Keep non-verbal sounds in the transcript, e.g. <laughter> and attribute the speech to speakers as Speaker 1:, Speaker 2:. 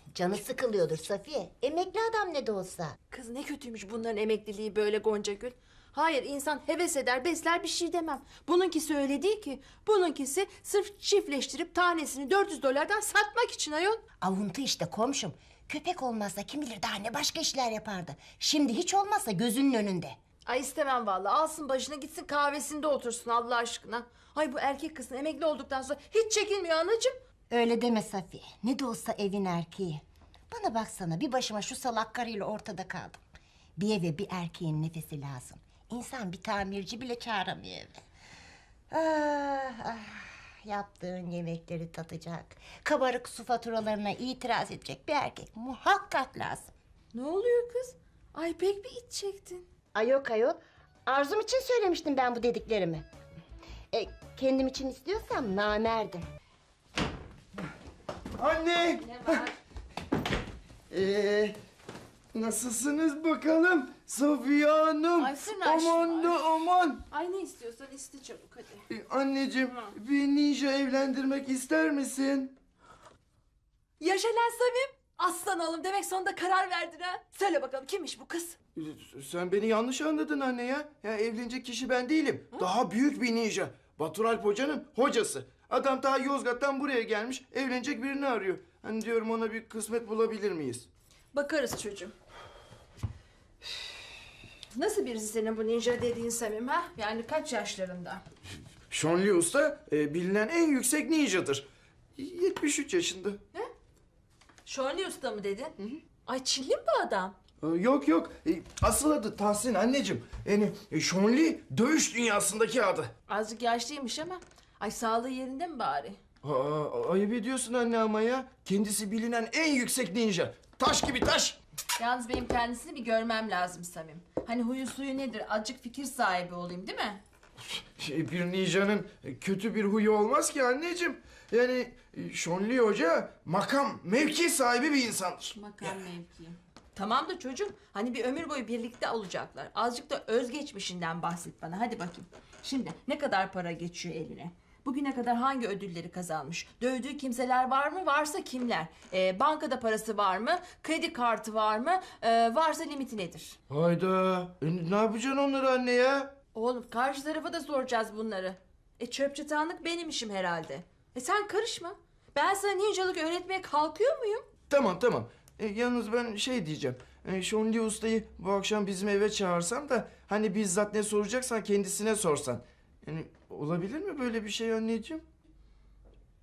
Speaker 1: Canı sıkılıyordur Safiye. Emekli adam ne de olsa.
Speaker 2: Kız ne kötüymüş bunların emekliliği böyle Gonca Gül. Hayır insan heves eder besler bir şey demem. Bununkisi öyle değil ki. Bununkisi sırf çiftleştirip tanesini 400 dolardan satmak için ayol.
Speaker 1: Avuntu işte komşum. Köpek olmazsa kim bilir daha ne başka işler yapardı. Şimdi hiç olmazsa gözünün önünde.
Speaker 2: Ay istemem vallahi alsın başına gitsin kahvesinde otursun Allah aşkına. Ay bu erkek kızın emekli olduktan sonra hiç çekilmiyor anacığım.
Speaker 1: Öyle deme Safiye. Ne de olsa evin erkeği. Bana baksana bir başıma şu salak karıyla ortada kaldım. Bir eve bir erkeğin nefesi lazım. İnsan bir tamirci bile çağıramıyor eve. Ah, ah, yaptığın yemekleri tatacak. Kabarık su faturalarına itiraz edecek bir erkek muhakkak lazım.
Speaker 2: Ne oluyor kız? Ay pek bir iç çektin.
Speaker 1: Ay yok ayol. Arzum için söylemiştim ben bu dediklerimi. E, kendim için istiyorsam namerdim.
Speaker 3: anne.
Speaker 2: Ne var? <laughs>
Speaker 3: Ee, nasılsınız bakalım Safiye Hanım?
Speaker 2: Ay, fırnaş
Speaker 3: aman da aman.
Speaker 2: Ay ne istiyorsan iste çabuk hadi.
Speaker 3: Ee, anneciğim bir ninja evlendirmek ister misin?
Speaker 2: Yaşa lan Samim. Aslan oğlum demek sonunda karar verdin ha. Söyle bakalım kimmiş bu kız?
Speaker 3: Ee, Sen beni yanlış anladın anne ya. Ya evlenecek kişi ben değilim. Daha büyük bir ninja. Batur Alp Hoca'nın hocası. Adam ta Yozgat'tan buraya gelmiş. Evlenecek birini arıyor. Hani diyorum ona bir kısmet bulabilir miyiz?
Speaker 2: Bakarız çocuğum. Nasıl birisi senin bu ninja dediğin Samim ha? Yani kaç yaşlarında?
Speaker 3: Sean Lee Usta e, bilinen en yüksek ninjadır. 73 yaşında.
Speaker 2: Şorli Usta mı dedin? Ay Çinli mi bu adam?
Speaker 3: Ee, Yok yok. Ee, Asıl adı Tahsin anneciğim. Yani e, Sean Lee dövüş dünyasındaki adı.
Speaker 2: Azıcık yaşlıymış ama. Ay sağlığı yerinde mi bari?
Speaker 3: Aa, ayıp ediyorsun anne ama ya. Kendisi bilinen en yüksek ninja. Taş gibi taş.
Speaker 2: Yalnız benim kendisini bir görmem lazım Samim. Hani huyu suyu nedir? Azıcık fikir sahibi olayım değil mi?
Speaker 3: Şey, bir ninjanın kötü bir huyu olmaz ki anneciğim. Yani e, Lee Hoca makam, mevki sahibi bir insandır.
Speaker 2: Makam mevki. Tamam da çocuğum hani bir ömür boyu birlikte olacaklar. Azıcık da özgeçmişinden bahset bana hadi bakayım. Şimdi ne kadar para geçiyor eline? Bu Bugüne kadar hangi ödülleri kazanmış? Dövdüğü kimseler var mı? Varsa kimler? Ee, bankada parası var mı? Kredi kartı var mı? Ee, varsa limiti nedir?
Speaker 3: Hayda. E, ne yapacaksın onları anne ya?
Speaker 2: Oğlum karşı tarafa da soracağız bunları. E çöp çatanlık benim işim herhalde. E sen karışma. Ben sana ninjalık öğretmeye kalkıyor muyum?
Speaker 3: Tamam tamam. E, yalnız ben şey diyeceğim. E, Şonli Usta'yı bu akşam bizim eve çağırsam da hani bizzat ne soracaksan kendisine sorsan. Yani olabilir mi böyle bir şey anneciğim?